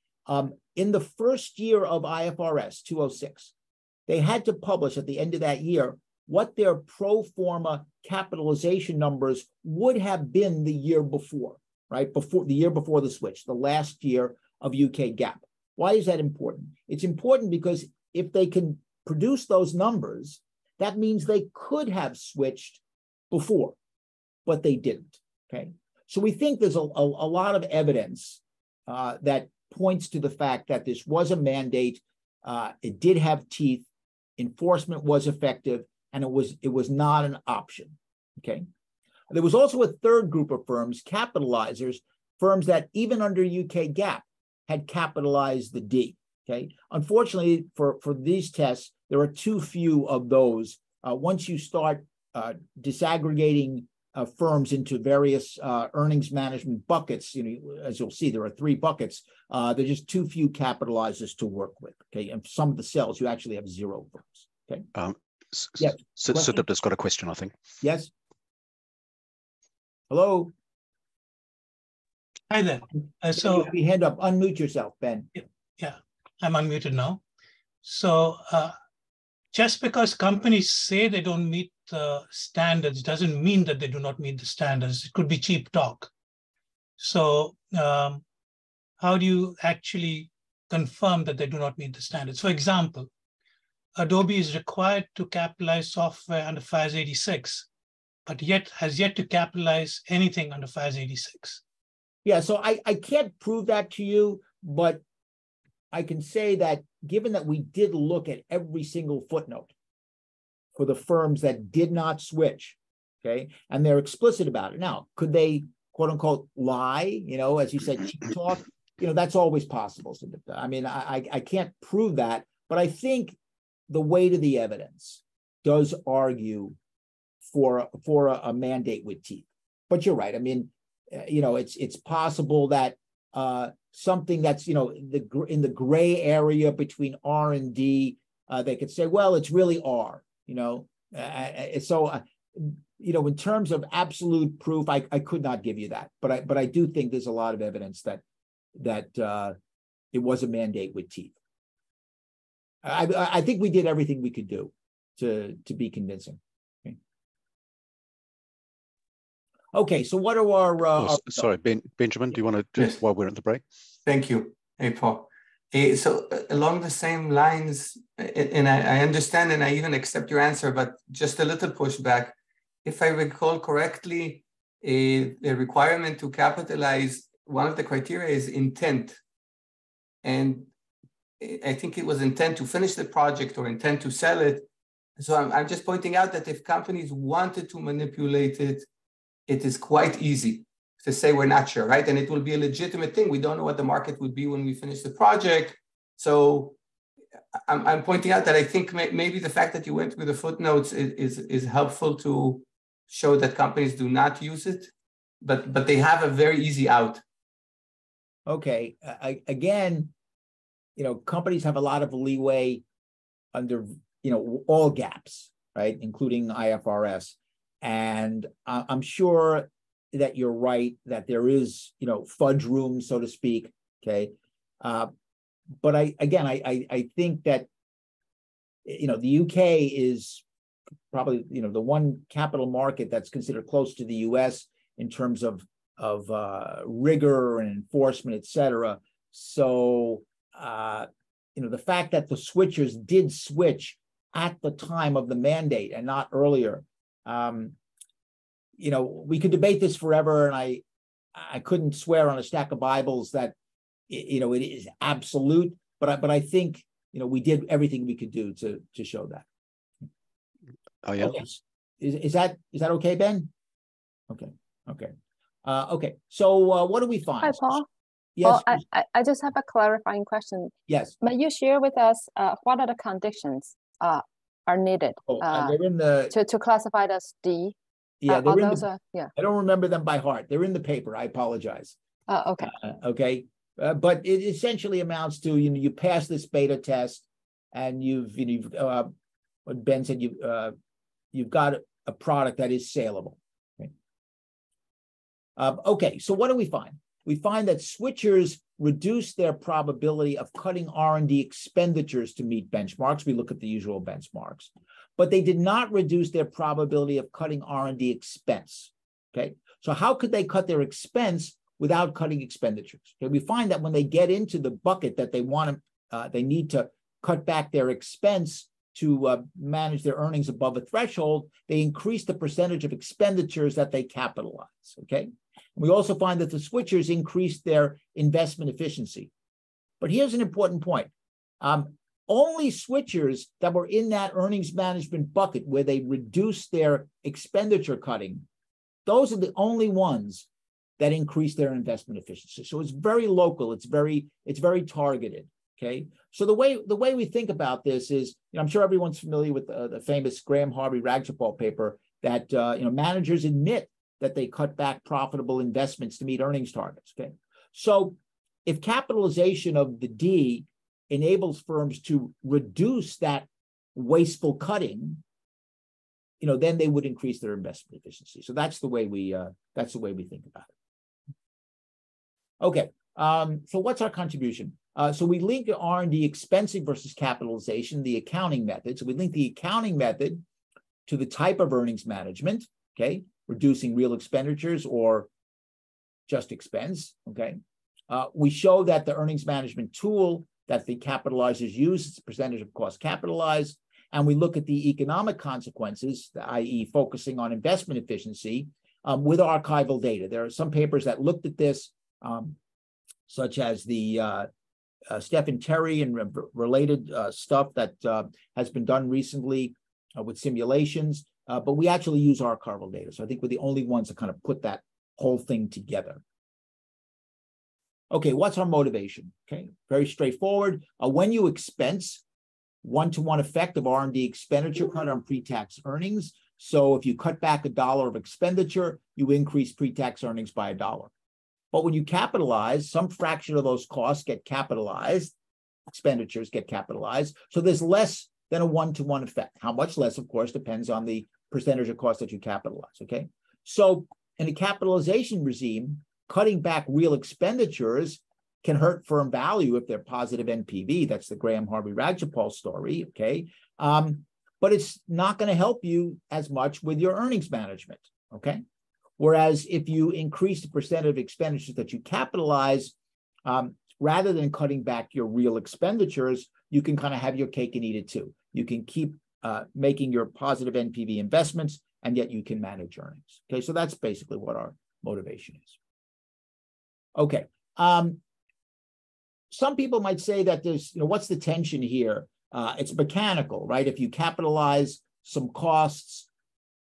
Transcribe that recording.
Um, in the first year of IFRS 206, they had to publish at the end of that year what their pro forma capitalization numbers would have been the year before, right? Before the year before the switch, the last year of UK GAAP. Why is that important? It's important because if they can produce those numbers, that means they could have switched before, but they didn't. Okay. So we think there's a, a, a lot of evidence uh, that points to the fact that this was a mandate. Uh, it did have teeth. Enforcement was effective, and it was it was not an option. Okay. There was also a third group of firms, capitalizers, firms that even under UK GAAP had capitalized the D. Okay. Unfortunately, for, for these tests, there are too few of those. Uh, once you start uh, disaggregating uh, firms into various uh, earnings management buckets, you know, as you'll see, there are three buckets. Uh, there's just too few capitalizers to work with. Okay. And some of the cells, you actually have zero firms. Okay. Um, yes. Sudipta's got a question, I think. Yes. Hello. Hi there. Uh, so you hand up. Unmute yourself, Ben. Yeah, I'm unmuted now. So uh, just because companies say they don't meet the standards doesn't mean that they do not meet the standards. It could be cheap talk. So um, how do you actually confirm that they do not meet the standards? For example, Adobe is required to capitalize software under FAS 86, but yet has yet to capitalize anything under FAS 86. Yeah, so I, I can't prove that to you, but I can say that given that we did look at every single footnote for the firms that did not switch, okay, and they're explicit about it. Now, could they quote unquote lie? You know, as you said, talk. You know, that's always possible. I mean, I I can't prove that, but I think the weight of the evidence does argue for for a, a mandate with teeth. But you're right. I mean, uh, you know, it's it's possible that uh, something that's you know the in the gray area between R and D, uh, they could say, well, it's really R. You know, uh, so uh, you know, in terms of absolute proof, I, I could not give you that, but I but I do think there's a lot of evidence that that uh, it was a mandate with teeth. I I think we did everything we could do to to be convincing. Okay, so what are our? Uh, oh, our... Sorry, ben, Benjamin, do you want to do yes. while we're at the break? Thank you. Hey, Paul. So uh, along the same lines, and I, I understand and I even accept your answer, but just a little pushback. If I recall correctly, a, the requirement to capitalize one of the criteria is intent. And I think it was intent to finish the project or intent to sell it. So I'm, I'm just pointing out that if companies wanted to manipulate it, it is quite easy to say we're not sure, right? And it will be a legitimate thing. We don't know what the market would be when we finish the project. So I'm, I'm pointing out that I think may, maybe the fact that you went through the footnotes is, is, is helpful to show that companies do not use it, but but they have a very easy out. Okay. I, again, you know, companies have a lot of leeway under you know all GAAPs, right, including IFRS. And I'm sure that you're right that there is, you know, fudge room, so to speak. Okay. Uh, but I, again, I, I, I think that, you know, the UK is probably, you know, the one capital market that's considered close to the US in terms of, of uh, rigor and enforcement, et cetera. So, uh, you know, the fact that the switchers did switch at the time of the mandate and not earlier um, you know, we could debate this forever, and I I couldn't swear on a stack of Bibles that you know it is absolute, but I, but I think you know we did everything we could do to to show that. Oh yeah. Okay. Is is that is that okay, Ben? Okay. Okay. Uh, okay. So uh, what do we find? Hi, Paul. Yes. Well, I, I just have a clarifying question. Yes. May you share with us uh, what are the conditions uh, are needed oh, uh, in the to, to classify it as D. Yeah, uh, they're in those the, yeah. I don't remember them by heart. They're in the paper. I apologize. Uh, okay. Okay. Uh, but it essentially amounts to you know you pass this beta test and you've you know you've, uh, what Ben said you uh, you've got a product that is saleable. Okay. Uh, okay. So what do we find? we find that switchers reduce their probability of cutting R&D expenditures to meet benchmarks. We look at the usual benchmarks, but they did not reduce their probability of cutting R&D expense. Okay, so how could they cut their expense without cutting expenditures? Okay, we find that when they get into the bucket that they want to, uh, they need to cut back their expense to uh, manage their earnings above a threshold, they increase the percentage of expenditures that they capitalize. Okay. We also find that the switchers increase their investment efficiency. But here's an important point. Um, only switchers that were in that earnings management bucket where they reduced their expenditure cutting, those are the only ones that increase their investment efficiency. So it's very local, it's very, it's very targeted. Okay. So the way the way we think about this is, you know, I'm sure everyone's familiar with the, the famous Graham Harvey Rajgopal paper that uh, you know managers admit that they cut back profitable investments to meet earnings targets. Okay. So if capitalization of the D enables firms to reduce that wasteful cutting, you know, then they would increase their investment efficiency. So that's the way we uh, that's the way we think about it. Okay. Um, so what's our contribution? Uh, so we link R&D expensing versus capitalization, the accounting method. So we link the accounting method to the type of earnings management, okay, reducing real expenditures or just expense, okay. Uh, we show that the earnings management tool that the capitalizers use as a percentage of cost capitalized, and we look at the economic consequences, i.e. focusing on investment efficiency um, with archival data. There are some papers that looked at this, um, such as the uh, uh, Stephen Terry and re related uh, stuff that uh, has been done recently uh, with simulations, uh, but we actually use archival data. So I think we're the only ones that kind of put that whole thing together. Okay, what's our motivation? Okay, very straightforward. Uh, when you expense, one-to-one -one effect of R&D expenditure cut on pre-tax earnings. So if you cut back a dollar of expenditure, you increase pre-tax earnings by a dollar. But when you capitalize, some fraction of those costs get capitalized, expenditures get capitalized. So there's less than a one to one effect. How much less, of course, depends on the percentage of cost that you capitalize. Okay. So in a capitalization regime, cutting back real expenditures can hurt firm value if they're positive NPV. That's the Graham Harvey Rajgopal story. Okay. Um, but it's not going to help you as much with your earnings management. Okay. Whereas if you increase the percent of expenditures that you capitalize, um, rather than cutting back your real expenditures, you can kind of have your cake and eat it too. You can keep uh, making your positive NPV investments, and yet you can manage earnings. Okay, so that's basically what our motivation is. Okay. Um, some people might say that there's, you know, what's the tension here? Uh, it's mechanical, right? If you capitalize some costs,